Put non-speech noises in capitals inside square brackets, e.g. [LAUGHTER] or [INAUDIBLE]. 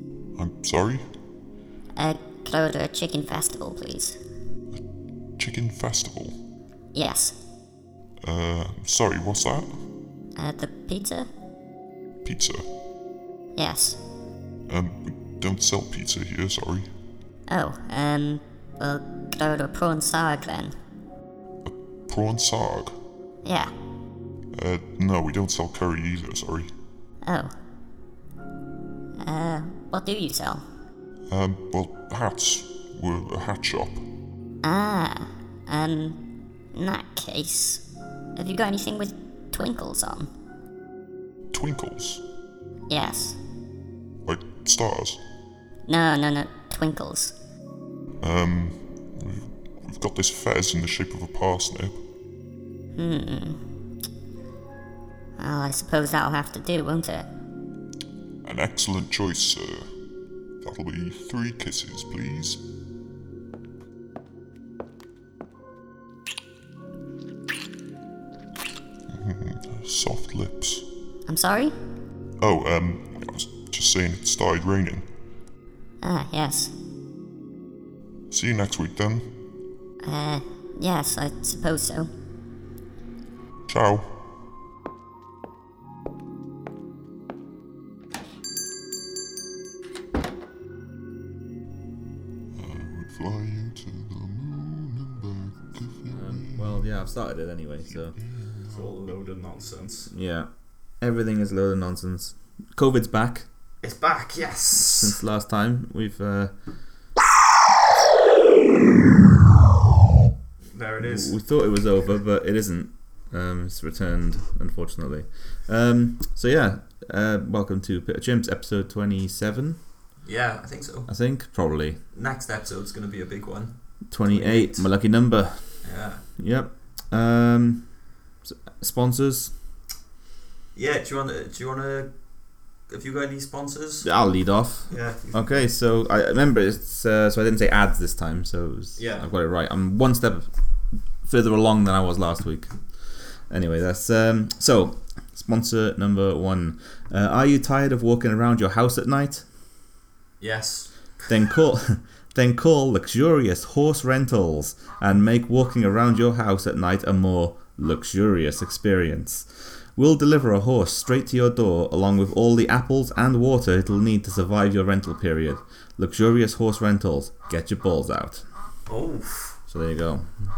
I'm sorry? Uh, could I order a chicken festival, please? Chicken Festival? Yes. Uh, sorry, what's that? Uh, the pizza? Pizza. Yes. Um, we don't sell pizza here, sorry. Oh, um, well, could I order a prawn sarg then? Prawn sarg? Yeah. Uh, no, we don't sell curry either, sorry. Oh. Uh, what do you sell? Um, well, hats. We're a hat shop. Ah, um, in that case, have you got anything with twinkles on? Twinkles? Yes. Like stars? No, no, no, twinkles. Um, we've- we've got this fez in the shape of a parsnip. Well, I suppose that'll have to do, won't it? An excellent choice, sir. That'll be three kisses, please. [LAUGHS] Mm, Soft lips. I'm sorry? Oh, um, I was just saying it started raining. Ah, yes. See you next week then. Uh, yes, I suppose so. Ciao. I would fly you to the moon and back if you Well, yeah, I've started it anyway, so It's all a load of nonsense. yeah, everything is a load of nonsense. COVID's back It's back, yes! [LAUGHS] since last time. We've uh, There it we is. thought it was over, but it isn't. Um, it's returned, unfortunately. Um, so yeah, uh, welcome to Pit of Chimps, episode twenty-seven. Yeah, I think so. I think probably Next episode's gonna be a big one. twenty-eight. My lucky number. Yeah. Yep. Um, s- sponsors. Yeah, do you wanna do you wanna have you got any sponsors? I'll lead off. Yeah. Okay, so I remember it's uh, so I didn't say ads this time, so it was, Yeah. I've got it right. I'm one step further along than I was last week. Anyway, that's um, so sponsor number one. Uh, are you tired of walking around your house at night? Yes. Then call, [LAUGHS] then call luxurious horse rentals and make walking around your house at night a more luxurious experience. We'll deliver a horse straight to your door, along with all the apples and water it'll need to survive your rental period. Luxurious horse rentals, get your balls out. Oh. So there you go.